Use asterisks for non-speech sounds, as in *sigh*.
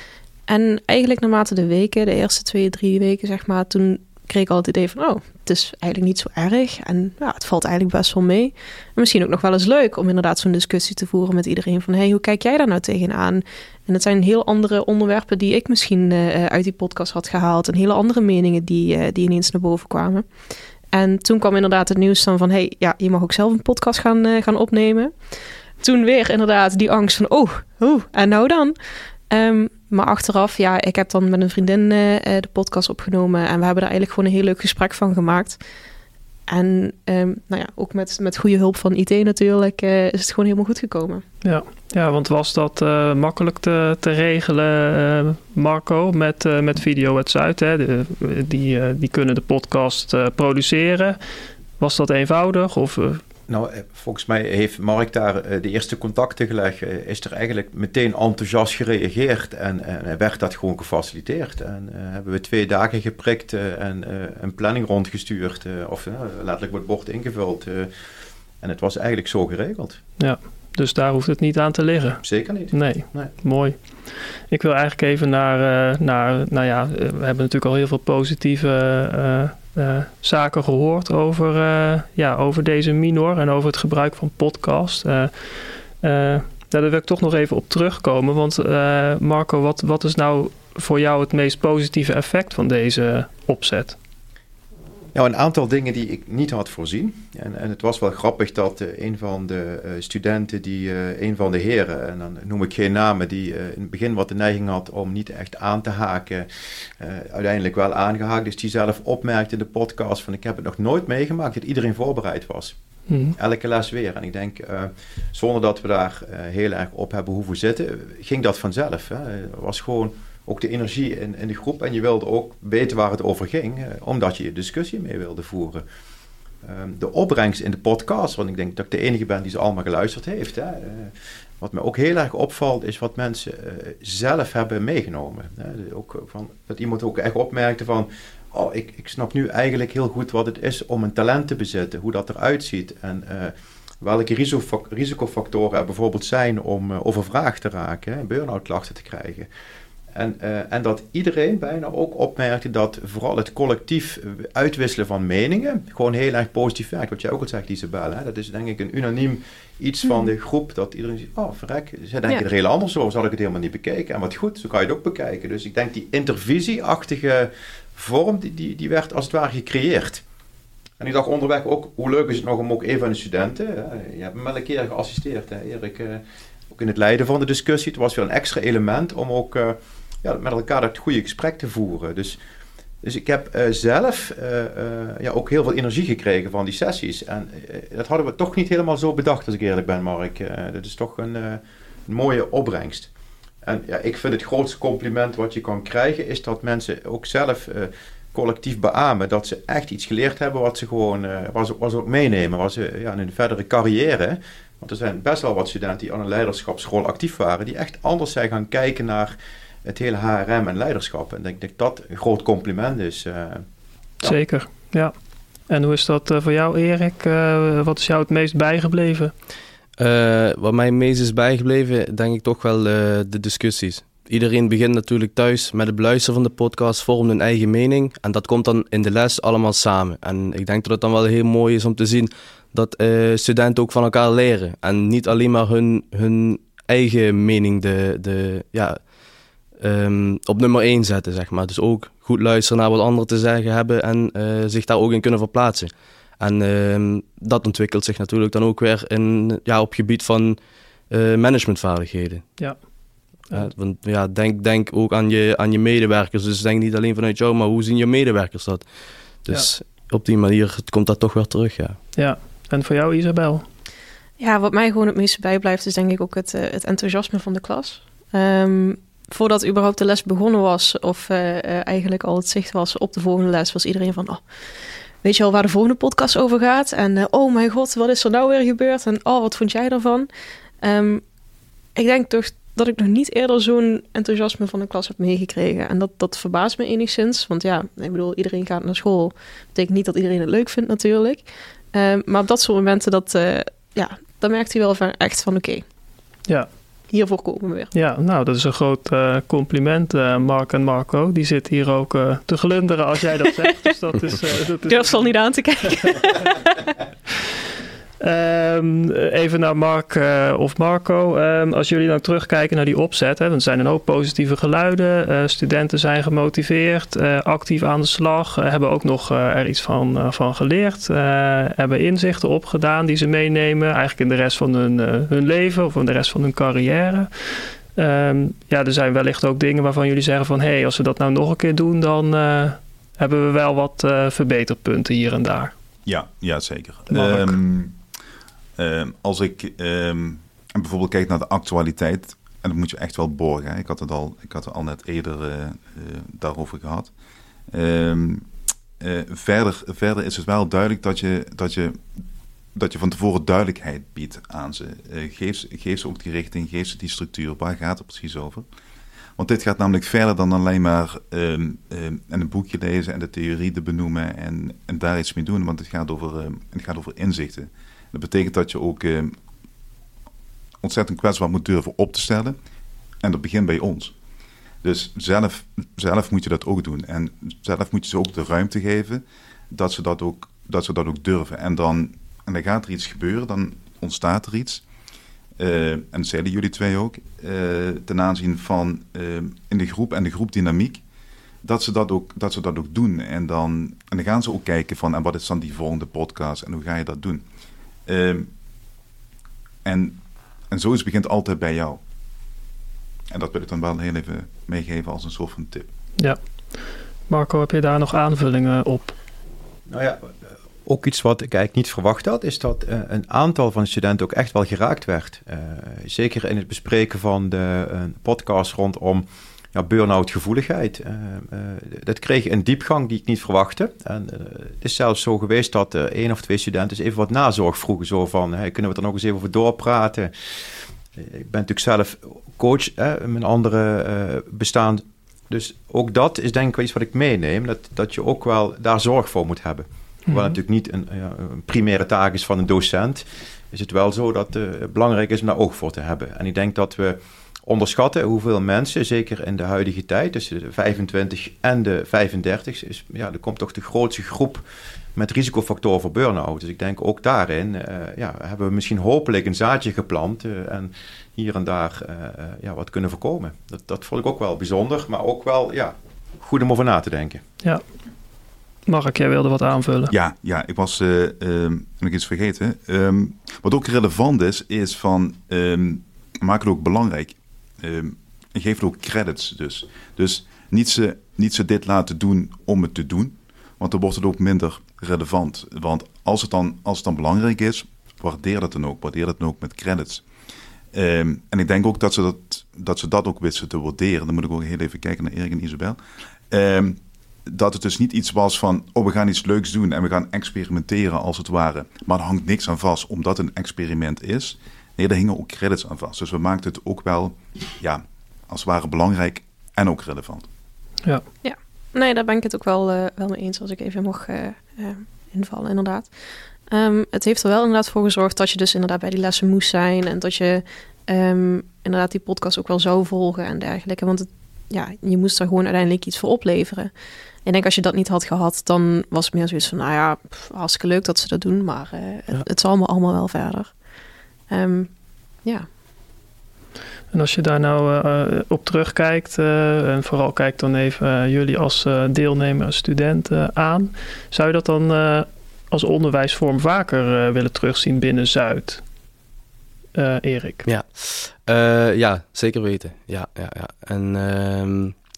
En eigenlijk naarmate de weken, de eerste twee, drie weken, zeg maar, toen kreeg ik al het idee van, oh, het is eigenlijk niet zo erg. En ja, het valt eigenlijk best wel mee. En misschien ook nog wel eens leuk om inderdaad zo'n discussie te voeren met iedereen. Van, hey, hoe kijk jij daar nou tegenaan? En het zijn heel andere onderwerpen die ik misschien uh, uit die podcast had gehaald. En hele andere meningen die, uh, die ineens naar boven kwamen. En toen kwam inderdaad het nieuws dan van, hey, ja, je mag ook zelf een podcast gaan, uh, gaan opnemen. Toen weer inderdaad die angst van, oh, oh en nou dan? Um, maar achteraf, ja, ik heb dan met een vriendin uh, de podcast opgenomen. En we hebben daar eigenlijk gewoon een heel leuk gesprek van gemaakt. En um, nou ja, ook met, met goede hulp van IT natuurlijk uh, is het gewoon helemaal goed gekomen. Ja, ja want was dat makkelijk te, te regelen, Marco, met, met Video het Zuid? Hè? Die, die kunnen de podcast produceren. Was dat eenvoudig? Of nou, eh, volgens mij heeft Mark daar eh, de eerste contacten gelegd. Eh, is er eigenlijk meteen enthousiast gereageerd en, en werd dat gewoon gefaciliteerd. En hebben we twee dagen geprikt en een planning rondgestuurd. of letterlijk het bord ingevuld. en het was eigenlijk zo geregeld. Ja, dus daar hoeft het niet aan te liggen. Zeker niet. Nee, nee. mooi. Ik wil eigenlijk even naar, naar, nou ja, we hebben natuurlijk al heel veel positieve uh, zaken gehoord over, uh, ja, over deze minor en over het gebruik van podcast. Uh, daar wil ik toch nog even op terugkomen. Want Marco, wat, wat is nou voor jou het meest positieve effect van deze opzet? Nou, een aantal dingen die ik niet had voorzien. En, en het was wel grappig dat uh, een van de uh, studenten, die, uh, een van de heren, en dan noem ik geen namen, die in het begin wat de neiging had om niet echt aan te haken, uiteindelijk wel aangehaakt. Dus die zelf opmerkte in de podcast van ik heb het nog nooit meegemaakt dat iedereen voorbereid was. Hmm. Elke les weer. En ik denk, zonder dat we daar heel erg op hebben hoeven zitten, ging dat vanzelf. Hè. Het was gewoon ook de energie in, in de groep. En je wilde ook weten waar het over ging, eh, omdat je je discussie mee wilde voeren. Ehm, de opbrengst in de podcast, want ik denk dat ik de enige ben die ze allemaal geluisterd heeft. Hè. Uh, wat me ook heel erg opvalt, is wat mensen uh, zelf hebben meegenomen. Hè. Ook van, dat iemand ook echt opmerkte van, oh, ik, ik snap nu eigenlijk heel goed wat het is om een talent te bezitten, hoe dat eruit ziet. En welke risicofactoren er bijvoorbeeld zijn om overvraagd te raken, burn-out klachten te krijgen. En, uh, en dat iedereen bijna ook opmerkte dat vooral het collectief uitwisselen van meningen gewoon heel erg positief werkt. Wat jij ook al zegt, Isabel. Hè? Dat is denk ik een unaniem iets van mhm. de groep dat iedereen zegt, oh verrek, zij denken er heel anders over, zal ik het helemaal niet bekeken. En wat goed, zo kan je het ook bekijken. Dus ik denk die intervisieachtige vorm, die, die, die werd als het ware gecreëerd. En ik dacht onderweg ook, hoe leuk is het nog om ook een van de studenten, hè? je hebt me wel een keer geassisteerd, hè, Erik, uh, ook in het leiden van de discussie. Het was weer een extra element om ook... Ja, met elkaar dat goede gesprek te voeren. Dus, dus ik heb uh, zelf uh, uh, ja, ook heel veel energie gekregen van die sessies. En dat hadden we toch niet helemaal zo bedacht, als ik eerlijk ben, Mark. dat is toch een, een mooie opbrengst. En ja, ik vind het grootste compliment wat je kan krijgen, is dat mensen ook zelf collectief beamen dat ze echt iets geleerd hebben wat ze gewoon wat ze, ook meenemen, wat ze ja, in hun verdere carrière. Want er zijn best wel wat studenten die aan een leiderschapsschool actief waren, die echt anders zijn gaan kijken naar het hele HRM en leiderschap. En ik denk dat dat een groot compliment is. Uh, Zeker, ja. En hoe is dat uh, voor jou, Erik? Uh, wat is jou het meest bijgebleven? wat mij het meest is bijgebleven, denk ik toch wel de discussies. Iedereen begint natuurlijk thuis met het beluisteren van de podcast, vormt een eigen mening. En dat komt dan in de les allemaal samen. En ik denk dat het dan wel heel mooi is om te zien dat studenten ook van elkaar leren. En niet alleen maar hun, hun eigen mening de, de, ja, um, op nummer 1 zetten, zeg maar. Dus ook goed luisteren naar wat anderen te zeggen hebben en uh, zich daar ook in kunnen verplaatsen. En uh, dat ontwikkelt zich natuurlijk dan ook weer in, ja, op gebied van uh, managementvaardigheden. Ja. Uh, want ja, denk, denk ook aan je, aan je medewerkers. Dus denk niet alleen vanuit jou, maar hoe zien je medewerkers dat? Dus ja. op die manier komt dat toch weer terug, ja. Ja, en voor jou Isabel? Ja, wat mij gewoon het meeste bijblijft is denk ik ook het, het enthousiasme van de klas. Um, voordat überhaupt de les begonnen was, of uh, eigenlijk al het zicht was op de volgende les, was iedereen van: oh, weet je al waar de volgende podcast over gaat? En uh, oh mijn god, wat is er nou weer gebeurd? En oh, wat vond jij daarvan? Um, ik denk toch dat ik nog niet eerder zo'n enthousiasme van de klas heb meegekregen. En dat, dat verbaast me enigszins. Want ja, ik bedoel, iedereen gaat naar school. Betekent niet dat iedereen het leuk vindt natuurlijk. Um, maar op dat soort momenten, dat, ja, dan merkt hij wel van echt van oké. Ja, hiervoor komen we weer. Ja, nou, dat is een groot uh, compliment, uh, Mark en Marco. Die zitten hier ook uh, te glunderen als jij dat zegt. dus dat is, dat is... Durf al niet aan te kijken. *laughs* Um, even naar Mark uh, of Marco. Um, als jullie dan terugkijken naar die opzet, hè, dan zijn er een hoop positieve geluiden. Uh, studenten zijn gemotiveerd, uh, actief aan de slag, hebben ook nog er iets van, van geleerd. hebben inzichten opgedaan die ze meenemen, eigenlijk in de rest van hun, hun leven of in de rest van hun carrière. Um, ja, er zijn wellicht ook dingen waarvan jullie zeggen van hé, hey, als we dat nou nog een keer doen, dan hebben we wel wat verbeterpunten hier en daar. Ja, ja zeker. Um, uh, als ik um, bijvoorbeeld kijk naar de actualiteit, en dat moet je echt wel borgen. Hè. Ik had het al, ik had al net eerder uh, uh, daarover gehad. Um, verder, verder is het wel duidelijk dat je, dat je, dat je van tevoren duidelijkheid biedt aan ze. geef, geef ze ook die richting, geef ze die structuur. Waar gaat het precies over? Want dit gaat namelijk verder dan alleen maar um, een boekje lezen en de theorie te benoemen en, en daar iets mee doen. Want het gaat over, het gaat over inzichten. Dat betekent dat je ook uh, ontzettend kwetsbaar moet durven op te stellen. En dat begint bij ons. Dus zelf, zelf moet je dat ook doen. En zelf moet je ze ook de ruimte geven dat ze dat ook, dat ze dat ook durven. En dan, en dan gaat er iets gebeuren, dan ontstaat er iets. Uh, en dat zeiden jullie twee ook, uh, ten aanzien van uh, in de groep en de groepdynamiek, dat ze dat ook, dat ze dat ook doen. En dan, en dan gaan ze ook kijken van, en wat is dan die volgende podcast en hoe ga je dat doen? Um, en, en zoiets begint altijd bij jou. En dat wil ik dan wel heel even meegeven als een soort van tip. Ja. Marco, heb je daar nog aanvullingen op? Nou ja, ook iets wat ik eigenlijk niet verwacht had, is dat uh, een aantal van de studenten ook echt wel geraakt werd. Uh, zeker in het bespreken van de uh, podcast rondom ja, burn-out gevoeligheid. Uh, uh, dat kreeg een diepgang die ik niet verwachtte. En uh, het is zelfs zo geweest dat één of twee studenten even wat nazorg vroegen. Zo van, hey, kunnen we er nog eens even over doorpraten? Ik ben natuurlijk zelf coach in mijn andere bestaan. Dus ook dat is denk ik wel iets wat ik meeneem. Dat, dat je ook wel daar zorg voor moet hebben. Hoewel mm -hmm. natuurlijk niet een, ja, een, primaire taak is van een docent... is het wel zo dat het belangrijk is om daar oog voor te hebben. En ik denk dat we onderschatten hoeveel mensen, zeker in de huidige tijd, tussen de 25 en de 35, is, ja, er komt toch de grootste groep met risicofactoren voor burn-out. Dus ik denk ook daarin uh, ja, hebben we misschien hopelijk een zaadje geplant uh, en hier en daar uh, ja, wat kunnen voorkomen. Dat, dat vond ik ook wel bijzonder, maar ook wel ja, goed om over na te denken. Ja. Mark, jij wilde wat aanvullen? Ja, ja ik was uh, um, nog iets vergeten. Um, wat ook relevant is, is van um, maak het ook belangrijk. Geef het ook credits dus. Dus niet ze, niet ze dit laten doen om het te doen, want dan wordt het ook minder relevant. Want als het dan, als het dan belangrijk is, waardeer dat dan ook. Waardeer dat dan ook met credits. Ehm, en ik denk ook dat ze dat, dat ze dat ook wisten te waarderen. Dan moet ik ook heel even kijken naar Erik en Isabel. Ehm, dat het dus niet iets was van, oh, we gaan iets leuks doen en we gaan experimenteren als het ware. Maar er hangt niks aan vast, omdat het een experiment is. Nee, daar hingen ook credits aan vast. Dus we maakten het ook wel, ja, als het ware belangrijk en ook relevant. Ja. Ja, nee, daar ben ik het ook wel, uh, wel mee eens als ik even mocht uh, uh, invallen, inderdaad. Um, het heeft er wel inderdaad voor gezorgd dat je dus inderdaad bij die lessen moest zijn en dat je um, inderdaad die podcast ook wel zou volgen en dergelijke. Want het, ja, je moest er gewoon uiteindelijk iets voor opleveren. Ik denk als je dat niet had gehad, dan was het meer zoiets van, nou ja, pff, hartstikke leuk dat ze dat doen, maar uh, ja. het, het, zal allemaal, allemaal wel verder. Um, ja. En als je daar nou uh, op terugkijkt, uh, en vooral kijkt dan even uh, jullie als deelnemer, student aan, zou je dat dan als onderwijsvorm vaker willen terugzien binnen Zuid? Erik? Ja. ja, zeker weten. Ja, ja, ja. En ehm,